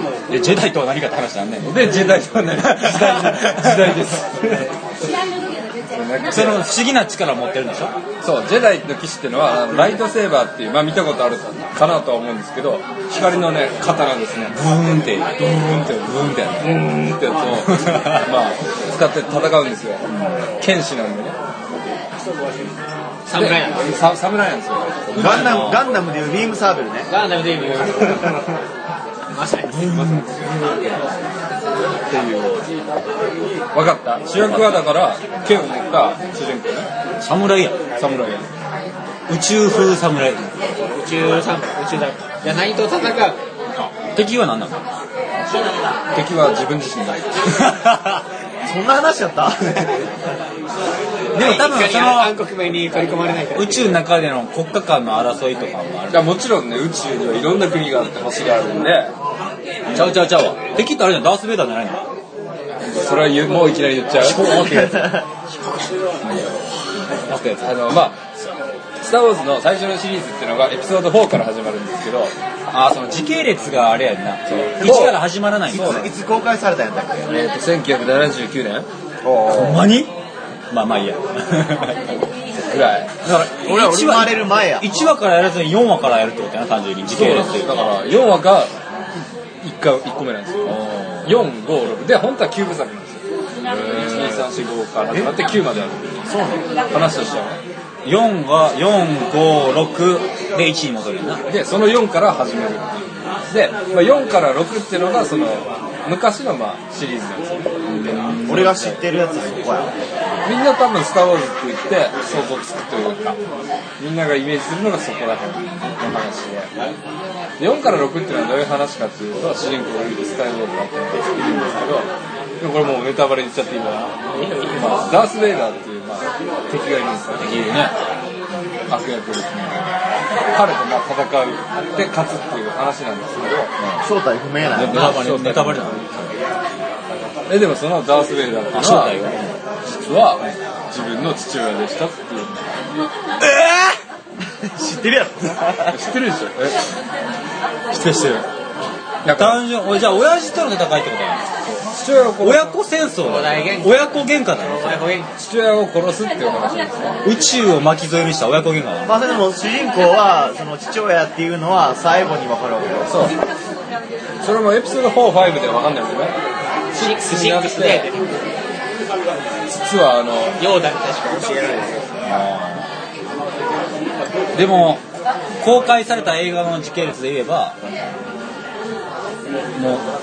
えジェダイとは何かって話なんねんで、ジェダイと は何か時代時代です。その不思議な力を持ってるんでしょそう、ジェダイの騎士っていうのは、あのライトセーバーっていう、まあ見たことあるかなとは思うんですけど、光のね、刀ですね。ブーンってブーンってブーンってうーんってやつを、まあ、使って戦うんですよ。剣士なんでね。侍なんだでさ侍なんですよ。ガンダム、ガンダムでいうビームサーベルね。ガンダムデビューまさにっていう。わかった。主役はだから、剣を持った主人公ね。侍やん侍が。宇宙風侍宇宙三部宇宙だじゃあ何と戦う敵は何 なの敵は自分自身だ。そんな話だったでも多分その韓国名に取り込まれないから宇宙の中での国家間の争いとかもあるいやもちろんね、宇宙にはいろんな国があって星があるんで、ちゃうちゃうちゃうわ敵ってあれじゃんダース・ベイダーじゃないのそれは言うもういきなり言っちゃ う。あのまあ「スター・ウォーズ」の最初のシリーズっていうのがエピソード4から始まるんですけどああその時系列があれやんな1そうから始まらないんだいつ公開されたんやったっえっ、と1979年ほんまにまあまあ いいやぐらいだからけ俺は生まれる前や。 1話からやらずに4話からやるってことやな単純に時系列でいうだとから4話が 1, 回1個目なんですよ456で本当は9部作なんですよ12345から始まって9まであるそうなの話としてはね4が456で1に戻るよなでその4から始めるっていうで、まあ、4から6っていうのがその昔のまあシリーズなんですよ俺が知ってるやつがここや。みんな多分「スター・ウォーズ」って言って想像つくというかみんながイメージするのがそこら辺の話で4から6っていうのはどういう話かっていうと主人公がいるスカイウォーカーっていうのがいるんですけどでもこれもうネタバレ言っちゃっていいかな、まあ、ダース・ベイダーっていう、まあ、敵がいるんですよ敵ね悪役ですね彼とまあ戦うで勝つっていう話なんですけど正体不明なネのタバレネタバレなのえでもそのダース・ベイダーっていうのあ正体がは実は自分の父親でしたっていう知って るやろ知ってるでしょえ否定してるだから単純おじゃあ親父との戦いってことだね父親を殺親子戦争だね親子喧嘩だね親子喧父親を殺すっていう話なんですね宇宙を巻き添えにした親子喧嘩だねまあでも主人公はその父親っていうのは最後に分かるわけよそうそれもエピソード45では分かんないもんね嘩シックスで実はあのヨーダみたいなしか教えられないでも公開された映画の時系列で言えばもう